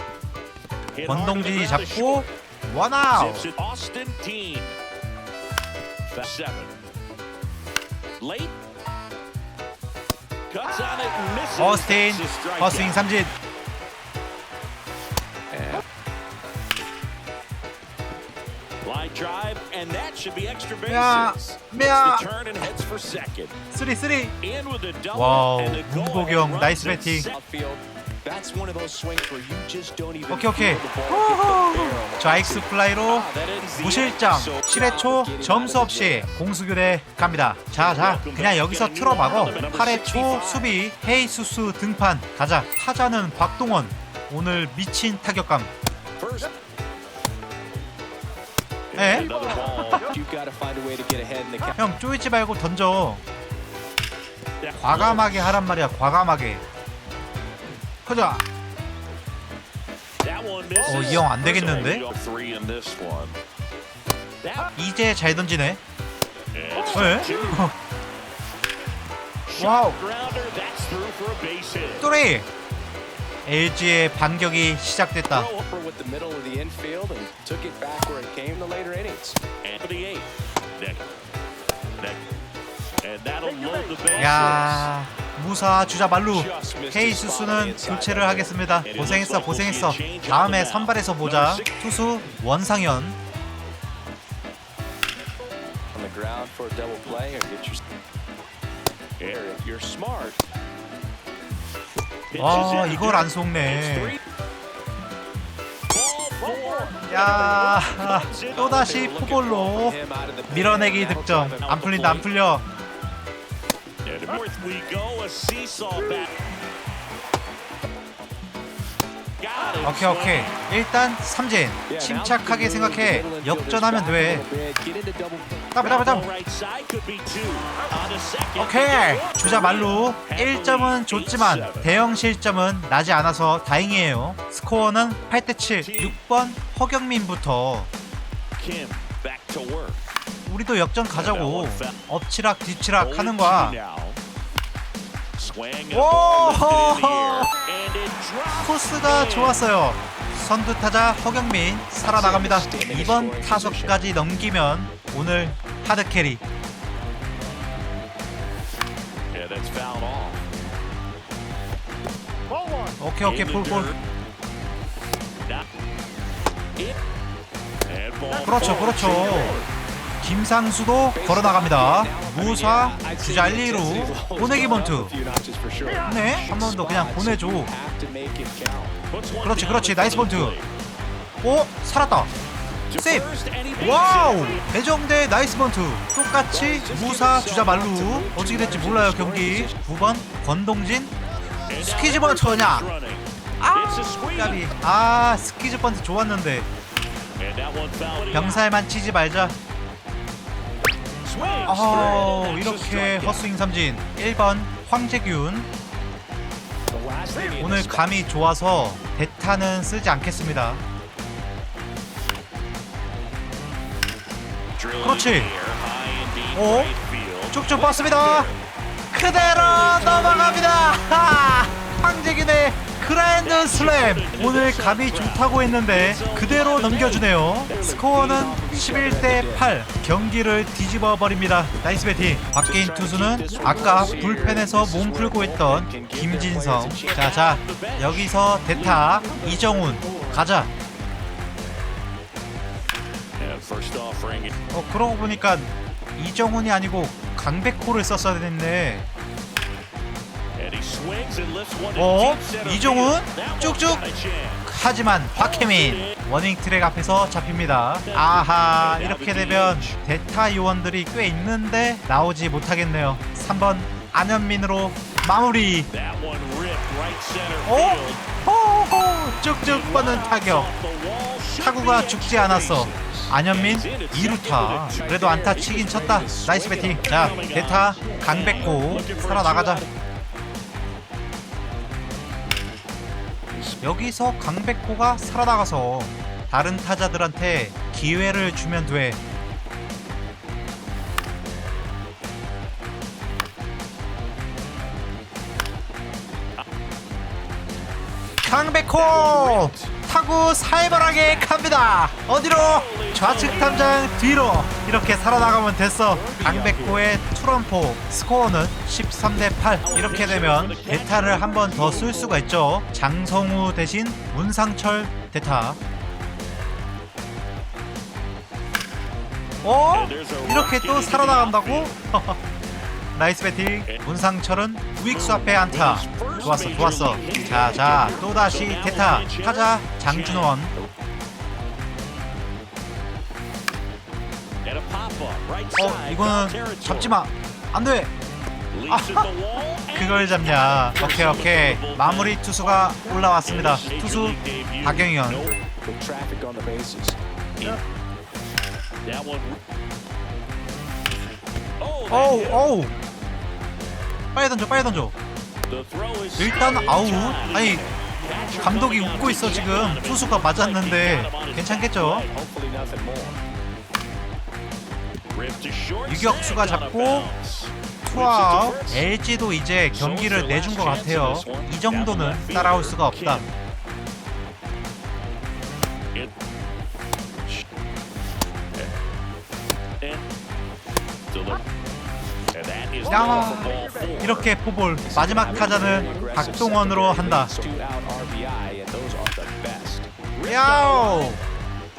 잡고 원아웃. 어스틴. 허스윙 삼진. 야. 야. 쓰리 쓰리. Goal 문보경 나이스 배팅. That's one of those swings where you just don't even 오케이, 오케이. 좌익수 플라이로 Ah, 무실점 inning. So 7회 초 점수 없이 공수교대 갑니다. 자, 자, 그냥 여기서 틀어박어. 8회 초 수비 헤이수스 등판 가자. 타자는 박동원. 오늘 미친 타격감. 에? 형 쪼이지 말고 던져. 과감하게 하란 말이야. 과감하게. Misses. 어, 되겠는데? In this one. That- 이제 잘 던지네. Two. 와우. 또리. LG의 반격이 시작됐다. 야 무사 주자 말루 inside 교체를 하겠습니다 고생했어 고생했어 다음에 선발에서 보자 투수 원상현 아 이걸 안 속네. 야 또다시 포볼로. 밀어내기 득점 안 풀린다 안. 풀려 And north we go, a seesaw it. 오케이 오케이 일단 삼진 침착하게 생각해 역전하면 back 돼. On the second. 오케이 주자 말루 1점은 줬지만 대형 실점은 나지 않아서 다행이에요 스코어는 8대7 6번 허경민부터 back. 우리도 역전 가자고 엎치락 뒤치락 하는 거야 코스가. 좋았어요. 선두 타자 허경민 살아나갑니다. 이번 타석까지 넘기면 오늘 하드 캐리. 오케이 오케이 ball 그렇죠. 그렇죠. 김상수도 걸어 나갑니다. 무사 주자 1, 2루 보내기 번투. 네, 한 번 더 그냥 보내줘. 그렇지 그렇지 나이스 plate. 오 살았다. Makes 와우. 배정대 나이스 번투. 똑같이 무사 주자 말루. 어떻게 될지 몰라요 경기. 9번 권동진 is running. 아. 까비. 아 스키즈 번트 좋았는데. 병살만 치지 말자. 아 이렇게. 헛스윙 삼진 1번 황재균 오늘 감이 좋아서 대타는 쓰지 않겠습니다 그렇지. 오. 쭉쭉 뻗습니다 그대로 넘어갑니다 하! 황재균의 그라인드 슬램. 오늘 감이 좋다고 했는데 그대로 넘겨주네요. 스코어는 11대 8 경기를 뒤집어 버립니다. 나이스 배팅. 바뀐 투수는 아까 불펜에서 몸 풀고 있던 김진성. 자자 여기서 대타 이정훈. 가자. 어 그러고 보니까 이정훈이 아니고 강백호를 썼어야 됐네 어? center 이종훈? 쭉쭉. a chance. 하지만 박혜민. 워닝 트랙 앞에서 잡힙니다. 아하 이렇게 되면 대타 요원들이 꽤 있는데 나오지 못하겠네요. 3번 안현민으로 마무리. 어? 호호 쭉쭉 뻗는 타격. 타구가 죽지 않았어. 안현민 2루타. 그래도 안타 치긴 쳤다. 나이스 배팅. 자 대타 강백호 살아나가자 여기서 강백호가 살아나가서 다른 타자들한테 기회를 주면 돼. 강백호 타구 살벌하게 갑니다. 어디로? 좌측 탐장 뒤로 이렇게 살아나가면 됐어. 강백호의 투런포 스코어는 13 대 8 이렇게 되면 대타를 한 번 더 쓸 수가 있죠. 장성우 대신 문상철 대타. 어? 이렇게 또 살아나간다고? 나이스 배팅 문상철은 우익수 앞에 안타. 좋았어 좋았어. 자자 또다시 대타. 타자 장준원. 어 이거는. 잡지마. 안돼. and 그걸 잡냐. 오케이 오케이. 마무리 투수가 올라왔습니다. 투수 박영현 on the 빨리 던져 빨리 던져 일단 shot. 아니 감독이 웃고 있어 지금 투수가 맞았는데 괜찮겠죠 유격수가 잡고. 투아웃 LG도 이제 경기를 내준 것 같아요 이 정도는 따라올 수가 없다 야 이렇게 포볼 마지막 타자는 박동원으로 한다. 야오!